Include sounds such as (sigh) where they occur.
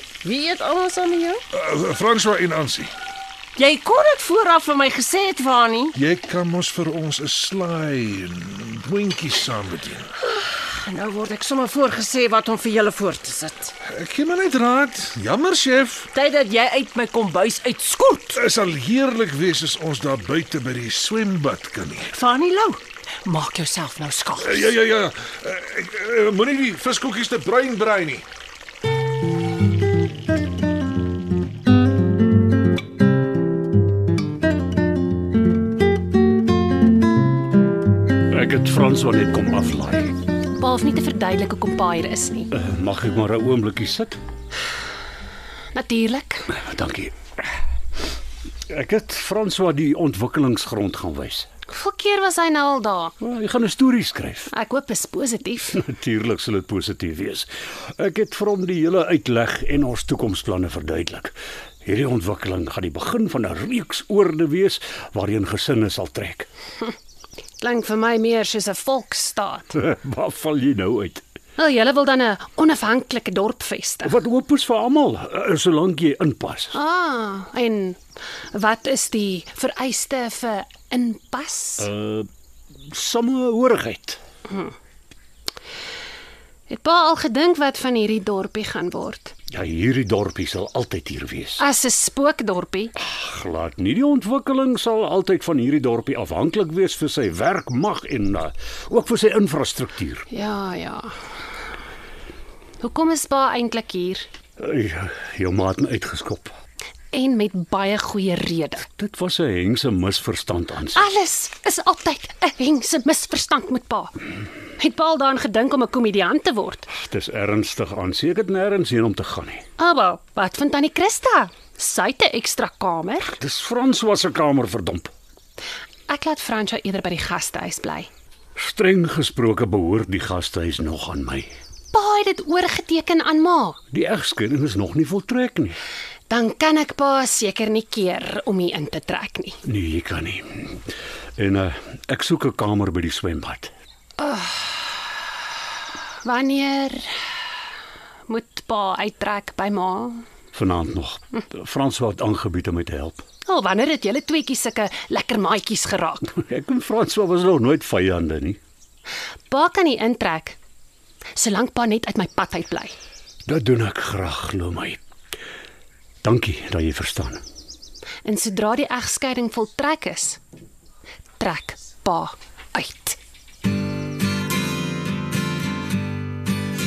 Wie eet almal saam met jou? Uh, François en Ansie. Jy kon dit vooraf vir my gesê het, Vani. Jy kan mos vir ons 'n slaai en boontjies saam bedien. En nou word ek sommer voorgesê wat om vir julle voor te sit. Ek gee maar net raad. Jammer, chef. Tyd dat jy uit my kombuis uitskoot. Dit sal heerlik wees as ons daar buite by die swembad kan eet. Vani Lou, maak jouself nou skaal. Ja ja ja. Eh, Ek eh, moenie die viskoekies te bruin brei nie. Ek het Frans wel net kom aflaai. Pa hoef nie te verduidelik hoekom pa hier is nie. Eh, Mag ek maar 'n oombliekie sit? Natuurlik. Dankie. Ek het Frans wat die ontwikkelingsgrond gaan wys. Hoeveel keer was hy nou al daar? Wel, Hy gaan 'n storie skryf. Ek hoop is positief. (laughs) Natuurlik sal dit positief wees. Ek het vir hom die hele uitleg en ons toekomsplanne verduidelik. Hierdie ontwikkeling gaan die begin van 'n reeks oorde wees waarheen gesinne sal trek. Klink vir my meer soos 'n volksstaat. (laughs) Waar val jy nou uit? Wel, julle wil dan 'n onafhanklike dorp vestig. Wat oop is vir almal, eh, solank jy inpas. Ah, en wat is die vereiste vir inpas? Samehorigheid. Het pa al gedink wat van hierdie dorpie gaan word? Ja, hierdie dorpie sal altyd hier wees. As 'n spookdorpie. Glad nie. Die ontwikkeling sal altyd van hierdie dorpie afhanklik wees vir sy werkmag en uh, ook vir sy infrastruktuur. Ja, ja. Hoekom is pa eintlik hier? Uh, jou maat het my uitgeskop. En met baie goeie rede. Dit was 'n hengse misverstand aan sy. Alles is altyd 'n hengse misverstand met pa. Het pa al daaraan gedink om 'n komediant te word? Dis ernstig aan. Seker dit nêrens heen om te gaan nie. Aba, Ah, wat van tannie Christa? Sy het 'n ekstra kamer. Dis Frans was se kamer verdomp. Ek laat Fransja eerder by die gastehuis bly. Streng gesproke behoort die gastehuis nog aan my. Pa het dit oorgeteken aan ma. Die egskeiding is nog nie voltrek nie. Dan kan ek pa seker nie keer om hier in te trek nie. Nee, jy kan nie. En uh, ek soek 'n kamer by die swembad. Wanneer moet pa uittrek by ma? Vanaand nog. Frans wou aangebied om my te help. Al wanneer het julle tweeetjies sulke lekker maatjies geraak? Ek en Frans was nog nooit vyande nie. Pa kan nie intrek. Solank pa net uit my pad uit bly. Dat doen ek graag, glo my. Dankie dat jy verstaan. En sodra die egskeiding voltrek is, trek pa uit.